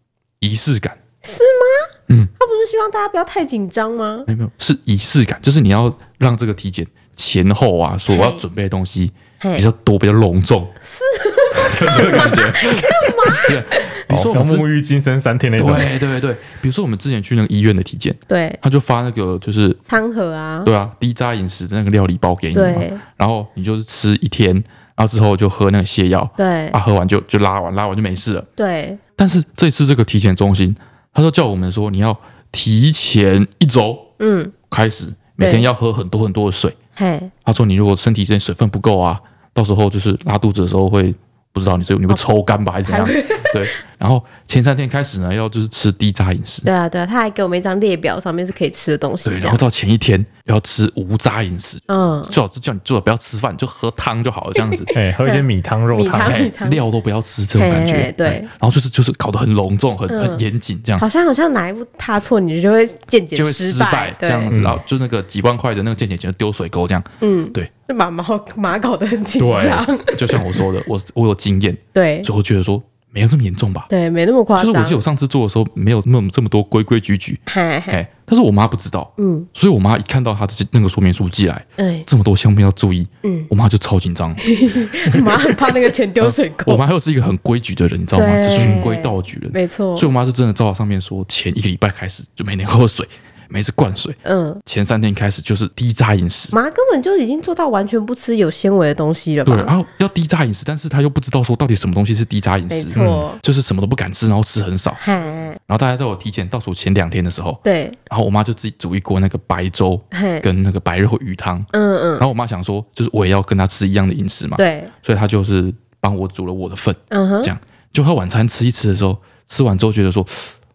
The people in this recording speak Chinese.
仪式感，他不是希望大家不要太紧张吗？哎没有没有，是仪式感，就是你要让这个体检前后啊，所要准备的东西嘿比较多，比较隆重，嗯是 这种感觉。干嘛？比如说哦我们之要沐浴金身三天那种，。对对对，比如说我们之前去那个医院的体检，对，他就发那个就是餐盒啊，对啊低渣饮食的那个料理包给你嘛，对然后你就是吃一天，然后之后就喝那个泻药，对啊，喝完就就拉完，拉完就没事了。对，但是这次这个体检中心，他就叫我们说你要提前一周嗯，开始，每天要喝很多很多的水。嘿，他说你如果身体这水分不够啊，到时候就是拉肚子的时候会不知道你是你会抽干吧还是怎嗯样？对。然后前三天开始呢，要就是吃低渣饮 食，对啊，对啊，他还给我们一张列表，上面是可以吃的东西对。这然样。后到前一天要吃无渣饮食，嗯，最好是叫你最好不要吃饭，就喝汤就好了，这样子哎，喝一些米汤、肉米 汤汤，哎米汤料都不要吃，这种感嘿觉嘿对嗯哎然后就是就是搞得很隆重、很很严谨这样。好像好像哪一步踏错，你就会渐渐就会失失败这对，样子，嗯然后就那个几万块的那个健检钱丢水沟这样，嗯，对，就 把马马搞得很紧张，对，就像我说的，我我有经验，对所以我觉得说没有这么严重吧。对，没那么夸就是张。我记得我上次做的时候没有那么这么多规规矩矩，嗨嗨，哎，但是我妈不知道，嗯所以我妈一看到她的那个说明书寄来哎，这么多项目要注意，嗯，我妈就超紧张。 马很哎怕那个钱丢水 我沟，妈又是一个很规矩的人，你知道吗？对就循规蹈矩的人，没错所以，我妈是真的照上面说，前一个礼拜开始就每天喝水，每次灌水，嗯，前三天开始就是低渣饮食。马根本就已经做到完全不吃有纤维的东西了对，啊吧？然后要低渣饮食，但是她又不知道说到底什么东西是低渣饮没食，嗯错，就是什么都不敢吃，然后吃很少。嗨，然后大家在我体检倒数前两天的时候，对，然后我妈就自己煮一锅那个白粥嘿，跟那个白肉鱼汤。嗯然嗯，后我妈想说，就是我也要跟她吃一样的饮食嘛，对，所以她就是帮我煮了我的份。嗯哼这，样，就她晚餐吃一吃的时候，吃完之后觉 得说